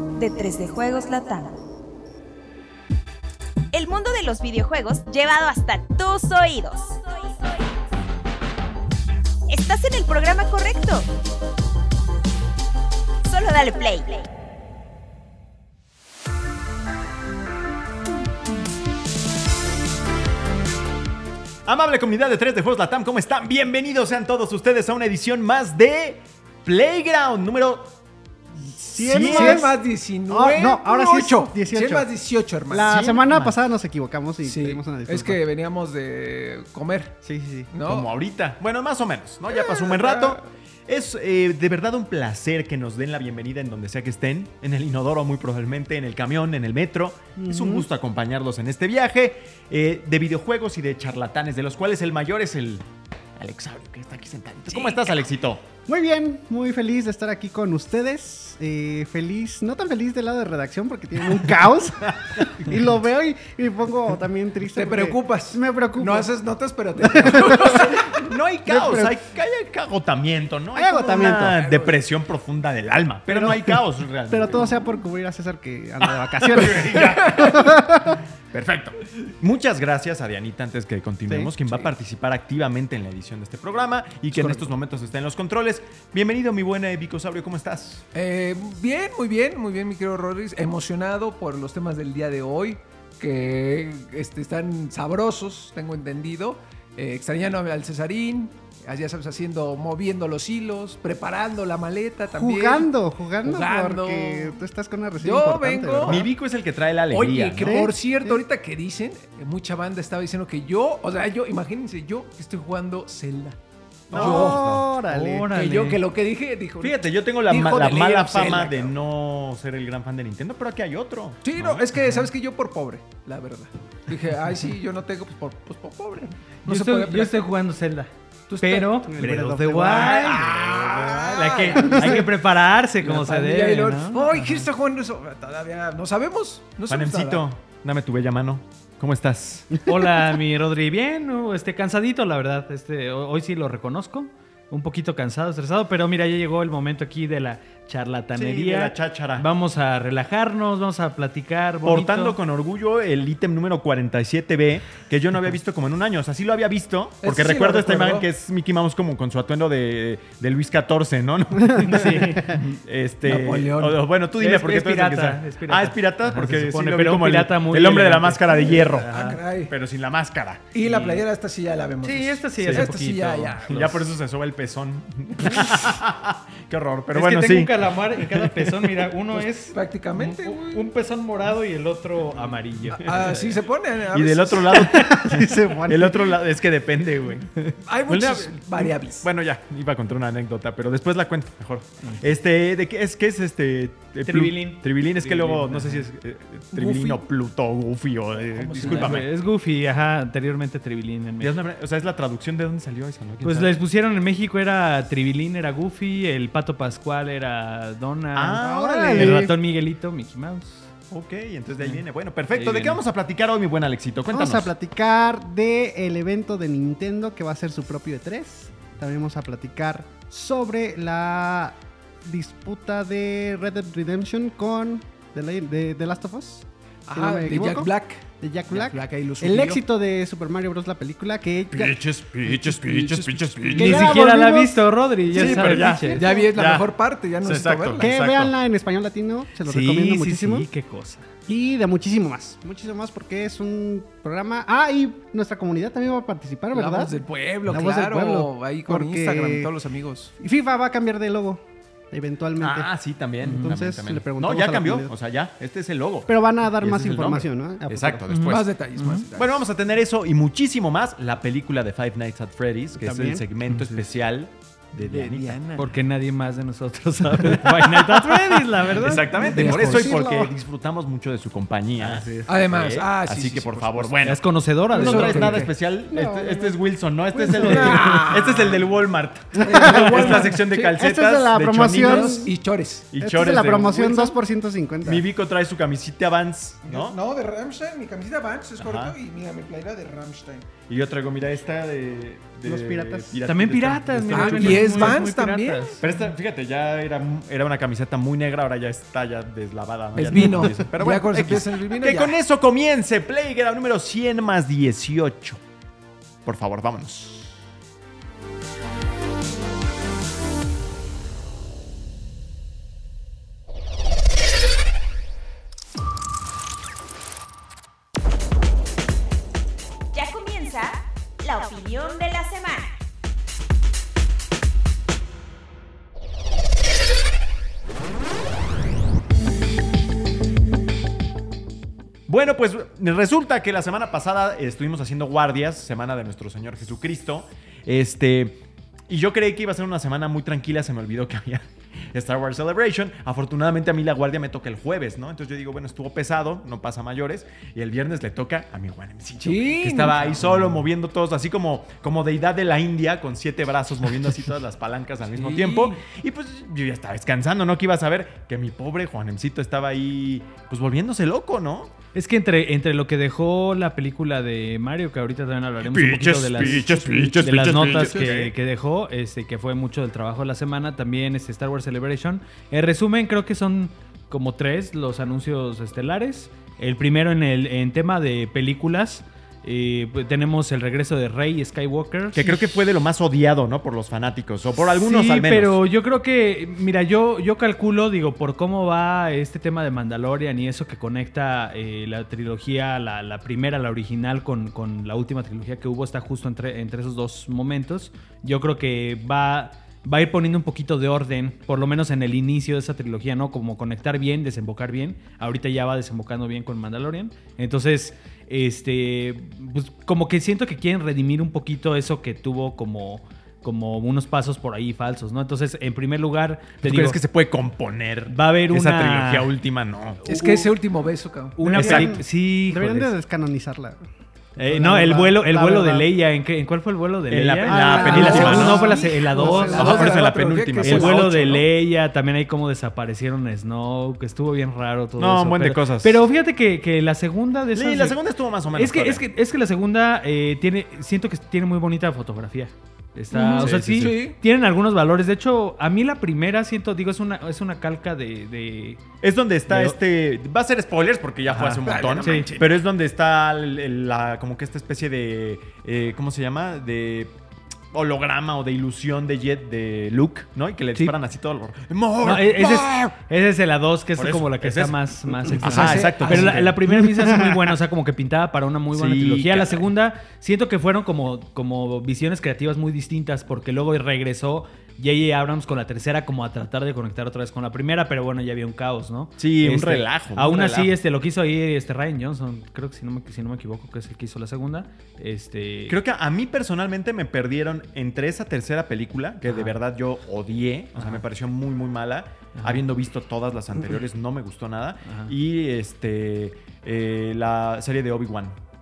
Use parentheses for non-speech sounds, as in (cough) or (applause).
de 3D Juegos Latam. El mundo de los videojuegos llevado hasta tus oídos. Estás en el programa correcto. Solo dale play. Amable comunidad de 3 de Juegos Latam, ¿cómo están? Bienvenidos sean todos ustedes a una edición más de Playground número 100. 100 más, 19. Ah, no, ahora sí, 18. 100 más 18, hermano. La Sí, semana man. pasada nos equivocamos y Sí. pedimos una disculpa. Es que veníamos de comer, Sí, sí, sí. ¿no? Eh, Como ahorita. Bueno, más o menos, ¿no? Ya pasó un buen rato. Es eh, de verdad un placer que nos den la bienvenida en donde sea que estén, en el inodoro muy probablemente, en el camión, en el metro. Es un gusto acompañarlos en este viaje eh, de videojuegos y de charlatanes, de los cuales el mayor es el Alex Abreu, que está aquí sentadito. ¿Cómo estás, Alexito? Muy bien, muy feliz de estar aquí con ustedes. Eh, feliz, no tan feliz del lado de redacción porque tienen un caos. (laughs) y lo veo y, y me pongo también triste. Te porque preocupas. Me preocupo. No haces notas, pero te (laughs) preocupas. No hay caos, pero- hay, hay agotamiento, ¿no? Hay como agotamiento. Una depresión profunda del alma, pero, no hay caos realmente. Pero todo sea por cubrir a César que anda de vacaciones. Perfecto. Muchas gracias a Dianita antes que continuemos, Sí, quien va a participar activamente en la edición de este programa y que en correcto. estos momentos está en los controles. Bienvenido, mi buen eh, Vicosaurio, ¿cómo estás? Eh, bien, muy bien, muy bien, mi querido Rodríguez. Emocionado por los temas del día de hoy, que este, están sabrosos, tengo entendido. Eh, extrañando al Cesarín, ya sabes, haciendo, moviendo los hilos, preparando la maleta (laughs) también. jugando, jugando, Jugando. porque tú estás con una reseña Yo importante, vengo- ¿verdad? Mi Vico es el que trae la alegría. Oye, que ¿no? ¿no? por Sí, cierto, sí. ahorita que dicen, eh, mucha banda estaba diciendo que yo, o sea, yo, imagínense, yo que estoy jugando Zelda. Órale. Órale. Que yo, que lo que dije, dijo. Fíjate, yo tengo la, Hijo ma- de la Little mala Zelda, fama de cabrón. no ser el gran fan de Nintendo, pero aquí hay otro. Sí, no, es que, ¿sabes que Yo por pobre, la verdad. Dije, ay, sí, yo no tengo, pues por, pues, por pobre. No yo, se estoy, puede yo pelear. estoy jugando Zelda. Tú estás- pero El (laughs) Breath Breath of of the the Wild. Ah, la que- Hay que prepararse como La se pandilla y debe. luego, ¿no? Ay, ¿quién está jugando eso? Todavía no sabemos. No sabemos Panemcito, nada. dame tu bella mano. ¿Cómo estás? Hola, mi Rodri. Bien, no, este, cansadito, la verdad. Este, ho- hoy sí lo reconozco. Un poquito cansado, estresado, pero mira, ya llegó el momento aquí de la charlatanería. Sí, de la cháchara. Vamos a relajarnos, vamos a platicar. bonito. Portando con orgullo el ítem número 47B, que yo no había visto como en un año. O sea, sí lo había visto, porque sí lo recuerdo esta recuerdo. imagen que es Mickey Mouse como con su atuendo de, de Luis XIV, (laughs) ¿no? Sí. Este, Napoleón. o- o bueno, tú dime Es- porque es tú eres el que pirata, sabe. es pirata. Ah, es pirata Ajá, porque se sí supone, lo vi pero un como el- pirata muy el, hombre de la elegante. máscara de hierro. Ah, caray. Pero sin la máscara. Y la playera, esta sí ya la vemos. Sí, esta sí, hace Esta sí poquito. ya, ya. Y ya por eso se soba el (laughs) pezón. Qué horror, pero es bueno, que tengo sí. Pues, un calamar en cada pezón, mira, uno es Prácticamente, un, güey. un pezón morado y el otro amarillo. Ah, Así se pone. a Y del veces. otro lado, (laughs) (laughs) Sí, se pone. el otro lado, es que depende, güey. Hay muchas Vulnerable. variables. Mm. Bueno, ya, iba a contar una anécdota, pero después la cuento mejor. Este, ¿de qué es que es este? eh, plu- Tribilín. Tribilín, es que Tribilín, luego, no sé ajá. si es eh, Tribilín o Goofy. Pluto, Goofy o. eh, ¿Cómo se discúlpame. Es Goofy, ajá, anteriormente Tribilín en Ya México. es la verdad, o sea, es la traducción de dónde salió esa, ¿no? ¿Quién Pues sabe? les pusieron en México era Tribilín, era Goofy, el Pato Pascual era Donald, Ah, órale. el ratón Miguelito, Mickey Mouse. Ok, entonces de ahí viene. Bueno, perfecto. ¿De Ahí qué viene. vamos a platicar hoy, mi buen Alexito? Cuéntanos. Vamos a platicar del evento de Nintendo que va a ser su propio E3. También vamos a platicar sobre la disputa de Red Dead Redemption con The, La- de- The Last of Us. si no Ajá, me de equivoco, Jack Black. de Jack Black. Black ahí lo el subió. éxito de Super Mario Bros. la película que... Piches, piches, piches, piches, piches. Que Ni ya siquiera la ha volvimos. visto Rodri, ya Sí, sabe, pero ya. pinche. Ya vi es la Ya. mejor parte, ya no necesito Exacto. verla. Que Exacto. véanla en español latino, se lo Sí, recomiendo sí, muchísimo. sí, qué Ah, cosa. Y de muchísimo más. Muchísimo más porque es un programa... Ah, y nuestra comunidad también va a participar, La ¿verdad? voz del pueblo, La voz del claro. pueblo. Ahí con Porque- Instagram y todos los amigos. Y FIFA va a cambiar de logo, eventualmente. Ah, sí, también. también, Entonces, también. le preguntamos No, ya a la cambió. comunidad. O sea, ya. Este es el logo. Pero van a dar Y ese más es el información, ¿no? Ah, A nombre. futuro. Exacto, después. más detalles, más detalles. Pues, Bueno, vamos a tener eso y muchísimo más. La película de Five Nights at Freddy's, que es También. el segmento especial de De Dianita. Diana. Porque nadie más de nosotros (laughs) sabe de Five Nights at Freddy's, la verdad. Exactamente, Gracias por eso por y porque decirlo. disfrutamos mucho de su compañía. Así es. Además, ¿Eh? ah, sí, Así sí, que sí, por por favor, bueno. Es conocedora de No Eso traes creo nada que- especial. No, este, no, este no. es Wilson, ¿no? Este es el Wilson. de- Ah. este es el del Walmart. (laughs) es la sección de Sí, calcetas. esta es de la promoción. choninos Y chores. Y Esta chores es la de- promoción 2 por 150. Mi Vico trae su camisita Vans, ¿no? de Rammstein, mi camiseta Vans es Ajá. correcto, y mira, mi playera de Rammstein. Y yo traigo, mira, esta de. de Los piratas. También de esta- piratas, de mira, esta Ah, chupa. y bien. es muy- Vans muy también. piratas. Pero esta, fíjate, ya era, era una camiseta muy negra, ahora ya está ya deslavada. ¿no? Es Ya no vino. utilizo. Ya Pero bueno, cuando se X. empieza el vino, que ya. con eso comience Playground número 100 más 18. Por favor, vámonos. Ya comienza la opinión de la semana. Bueno, pues resulta que la semana pasada estuvimos haciendo guardias, semana de nuestro Señor Jesucristo. Este, y yo creí que iba a ser una semana muy tranquila, se me olvidó que había (laughs) Star Wars Celebration. Afortunadamente a mí la guardia me toca el jueves, ¿no? Entonces yo digo, bueno, estuvo pesado, no pasa mayores. Y el viernes le toca a mi guanemcillo, Sí, que estaba ahí solo, moviendo todos, así como, como deidad de la India, con siete brazos, moviendo así todas las palancas al mismo Sí. tiempo. Y pues yo ya estaba descansando, ¿no? Que iba a saber que mi pobre Juanemcito estaba ahí, pues volviéndose loco, ¿no? Es que entre, entre lo que dejó la película de Mario, que ahorita también hablaremos un Piches, poquito de las, piches, piches, de las piches, notas piches. que, Ok. que dejó, este, que fue mucho del trabajo de la semana, también este Star Wars Celebration. En resumen, creo que son como tres los anuncios estelares. El primero en el en tema de películas. eh, pues, tenemos el regreso de Rey Skywalker. Que creo que fue de lo más odiado, ¿no? Por los fanáticos, o por algunos sí, al menos. pero yo creo que, mira, yo, yo calculo, digo, por cómo va este tema de Mandalorian y eso que conecta eh, la trilogía, la, la primera, la original, con, con la última trilogía que hubo, está justo entre, entre esos dos momentos. Yo creo que va, va a ir poniendo un poquito de orden, por lo menos en el inicio de esa trilogía, ¿no? Como conectar bien, desembocar bien. Ahorita ya va desembocando bien con Mandalorian. Entonces, este, pues como que siento que quieren redimir un poquito eso que tuvo como como unos pasos por ahí falsos, ¿no? Entonces, en primer lugar, te ¿Tú digo, crees que se puede componer? va a haber Esa una trilogía última, no. Es que ese último beso, cabrón. una Exacto. peli- sí, híjoles. Deberían de descanonizarla. Eh, no, La el verdad, vuelo, el la vuelo de verdad. Leia, ¿en, qué- en cuál fue el vuelo de En la- Leila? en la Ah, penúltima, segunda, ¿no? no, fue la, se- en la Híjole, dos. la Ajá, dos, por eso la en la cuatro, ¿qué- penúltima. qué El Pues, fue? vuelo Ocho, de ¿no? Leia, también hay como desaparecieron Snow, que estuvo bien raro todo No, eso, un buen de pero- cosas. Pero fíjate que, que la segunda de esas... Sí, la segunda estuvo más o menos. es, que, es, todavía. que, es que la segunda eh, tiene, siento que tiene muy bonita fotografía. Está, Ujú. O sea, Sí, sí, sí, sí. tienen algunos valores. De hecho, a mí la primera, siento, digo, es una, es una calca de... de- Es donde está Leo- este. Va a ser spoilers porque ya fue Ajá. hace un Dale, montón. no manches. Pero es donde está el- el- la, como que esta especie de. eh, ¿Cómo se llama? De holograma o de ilusión de Jet de Luke, ¿no? Y que le Sí. disparan así todo. el- No, e- ese, es, ese es de la 2, que es Por eso, como la que es está eso. más... más Ajá, extensa. exacto. Pero la, Sí. la primera misa es muy buena, o sea, como que pintaba para una muy buena Sí, trilogía. La caray. segunda, siento que fueron como, como visiones creativas muy distintas, porque luego regresó J.J. Abrams con la tercera como a tratar de conectar otra vez con la primera, pero bueno, ya había un caos, ¿no? Este, Sí, un relajo, un Aún así, relajo. este, lo quiso ahí este Ryan Johnson, creo que si no me, si no me equivoco, que es el que hizo la segunda. Este, Creo que a mí personalmente me perdieron entre esa tercera película, que de Ajá. verdad yo odié, o sea, Ajá. me pareció muy, muy mala. Ajá. Habiendo visto todas las anteriores, no me gustó nada. Ajá. Y este eh, la serie de Obi-Wan.